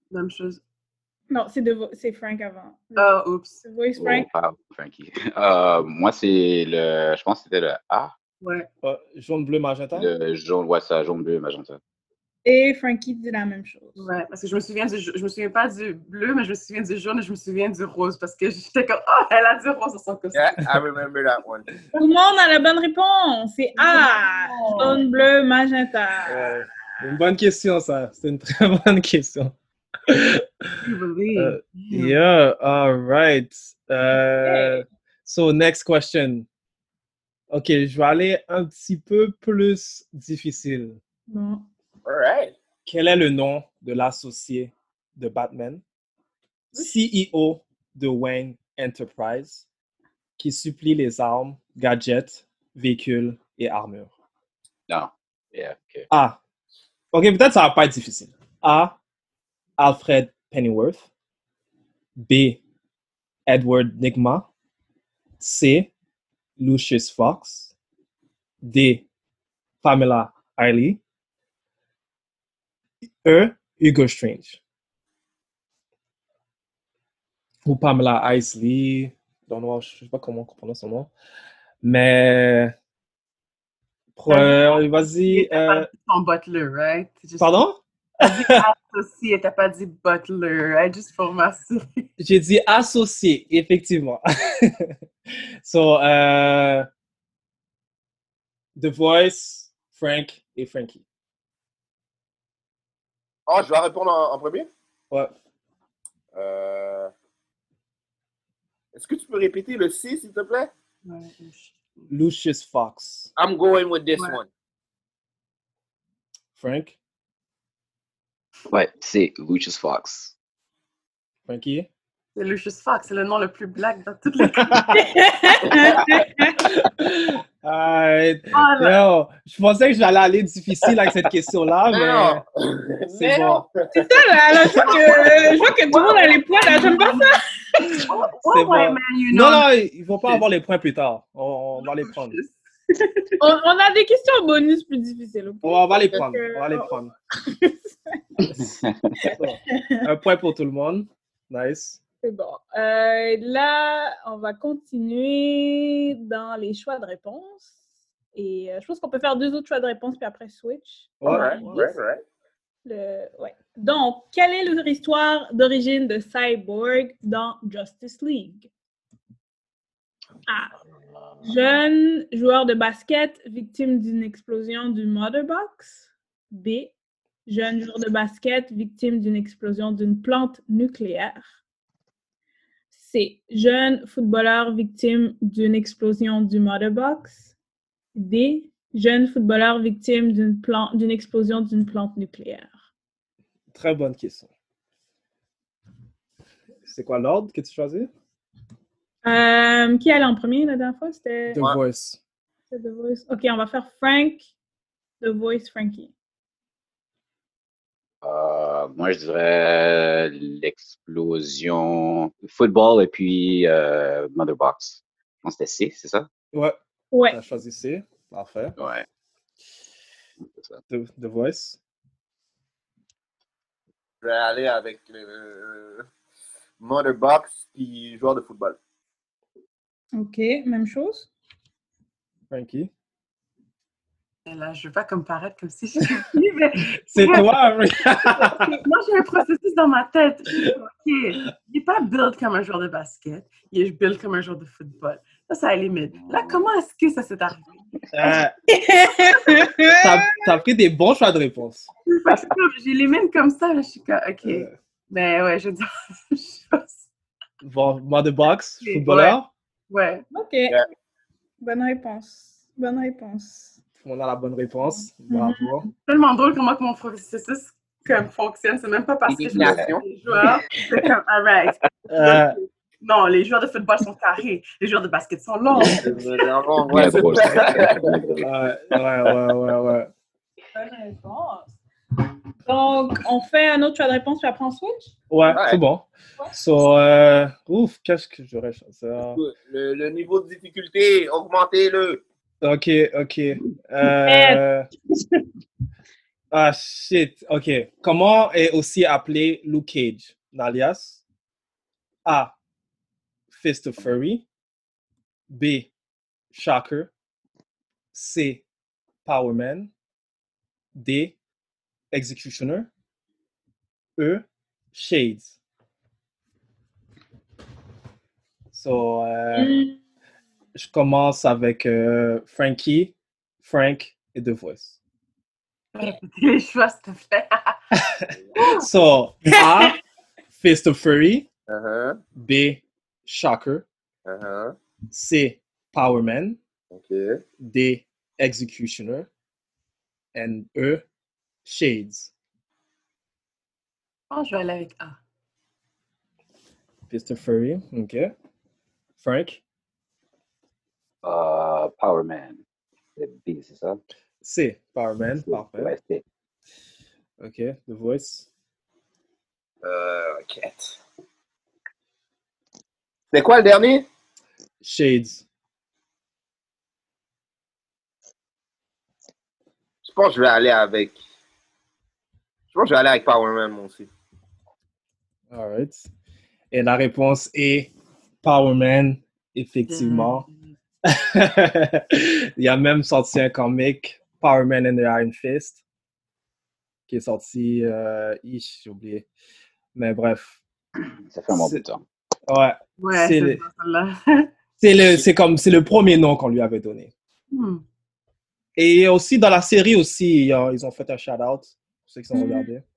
Même chose. Non, c'est de Vo- c'est Frank avant. Ah, oups. The Voice Frank. Oh, pardon, Frankie. Euh, moi, c'est le. Je pense que c'était le A. Ouais. jaune, bleu, Euh, magenta. Le jaune, ouais, ça, jaune, bleu, magenta. Et Frankie dit la même chose. Oh. Ouais, parce que je me souviens du, je me souviens pas du bleu, mais je me souviens du jaune et je me souviens du rose parce que j'étais comme, oh, elle a du rose dans son costume. Yeah, I remember that one. Tout le monde a la bonne réponse. C'est A. Jaune, bleu, magenta. Euh, une bonne question, ça. C'est une très bonne question. Uh, yeah, all right. Uh, so, next question. OK, je vais aller un petit peu plus difficile. Non. All right. Quel est le nom de l'associé de Batman, CEO de Wayne Enterprise, qui supplie les armes, gadgets, véhicules et armures? Non. Yeah, ok. A. OK, peut-être ça va pas être difficile. A. Alfred Pennyworth. B. Edward Nigma. C. Lucius Fox. D. Pamela Early. E. Hugo Strange. Ou Pamela Isley. Don't know, je sais pas comment on prononce son nom. Mais. Pre- Vas-y. euh, Son butler, right? Just- Pardon? Associé, t'as pas dit butler, right? Juste pour m'assurer. J'ai dit associé, effectivement. so, euh, The Voice, Frank et Frankie. Oh, je dois répondre en, en premier? Ouais. Euh, Est-ce que tu peux répéter le C, s'il te plaît? Lucius Fox. I'm going with this one. Frank, Ouais, c'est Lucius Fox. Frankie. C'est Lucius Fox, c'est le nom le plus black dans toute la Alright. Voilà. Yo, je pensais que j'allais aller difficile avec cette question-là, mais c'est bon. C'est ça, là. là, je, vois que, je vois que tout le monde a les poils, là. J'aime pas ça. ouais, C'est bon. mais, Non, non, ils vont pas avoir les points plus tard. On, on va les prendre. On, on a des questions bonus plus difficiles. ok? On va les prendre. Parce que- On va les prendre. Un point pour tout le monde. Nice. C'est bon. Euh, là, on va continuer dans les choix de réponse. Et euh, je pense qu'on peut faire deux autres choix de réponse, puis après switch. All right, all right, all right. Le- ouais. Donc, quelle est leur histoire d'origine de Cyborg dans Justice League? A. Jeune joueur de basket victime d'une explosion du Motherbox. B. Jeune joueur de basket victime d'une explosion d'une plante nucléaire. C. Jeune footballeur victime d'une explosion du Motherbox. D. Jeune footballeur victime d'une plan- d'une explosion d'une plante nucléaire. Très bonne question. C'est quoi l'ordre que tu choisis? Euh, qui allait en premier la dernière fois? C'était The Voice. c'était The Voice. OK, on va faire Frank, The Voice Frankie. Euh, moi, je dirais l'explosion football et puis euh, Motherbox. Je pense que c'était C, c'est ça? Ouais. Ouais. T'as choisi C. Parfait. Ouais. The, The Voice. Je vais aller avec euh, Motherbox puis joueur de football. OK, même chose. Frankie. là, je veux pas comme paraître comme si je suis mais C'est toi, hein? oui. moi j'ai un processus dans ma tête. Je suis comme, OK, il est pas build comme un joueur de basket, il est build comme un joueur de football. Ça, ça à la limite. Là, comment est-ce que ça s'est arrivé? Euh, T'as t'as pris des bons choix de réponse. Euh, Parce que comme j'élimine comme ça, là, je suis comme, OK. Mais ouais, je dis, Bon, Motherbox, Ouais. footballeur. ouais. OK. Yeah. Bonne réponse. Bonne réponse. On a la bonne réponse. Mhm. Bravo. tellement drôle comment que mon processus comme fonctionne. C'est même pas parce que je Élimination. suis les joueurs. C'est comme, all right. Euh, Non, les joueurs de football sont carrés. Les joueurs de basket sont longs. Vraiment, Bien ouais, c'est- drôle. Bien drôle. ouais, ouais, ouais, ouais, ouais. Bonne réponse. Donc, on fait un autre choix de réponse, puis après on switch? Ouais, Ouais. c'est bon. So, euh, ouf, qu'est-ce que j'aurais choisi? Euh, le, le niveau de difficulté, augmentez-le. Ok, ok. Euh, ah, shit. Ok. Comment est aussi appelé Luke Cage alias A. Fist of Fury. B. Shocker. C. Power Man. D. Executioner. E. Shades. So, euh, je commence avec euh, Frankie, Frank et The Voice. Répétez les choix, s'il te plaît. So, A. Fist of Fury. Uh-huh. B. Shocker. Uh-huh. C. Power Man. Okay. D. Executioner. And E. Shades. Je pense que je vais aller avec A. Fist of Fury. OK. Frank. Euh, Power Man. C'est B, c'est ça? C. Power Man. C'est- Ouais, Parfait. c'est OK. The Voice. Euh, quête. C'est quoi le dernier? Shades. Je pense que je vais aller avec. Je pense que je vais aller avec Power Man, moi aussi. All right. Et la réponse est Power Man, Mm. effectivement. Il a même sorti un comic, Power Man and the Iron Fist, qui est sorti, euh, ish, j'ai oublié. Mais bref. Ça fait un bon bout C'est- de temps. Ouais. Ouais, c'est c'est le- ça, celle-là. c'est le, c'est comme, c'est le premier nom qu'on lui avait donné. Hmm. Et aussi dans la série aussi, ils ont, ils ont fait un shout out pour ceux qui sont Mm. regardés.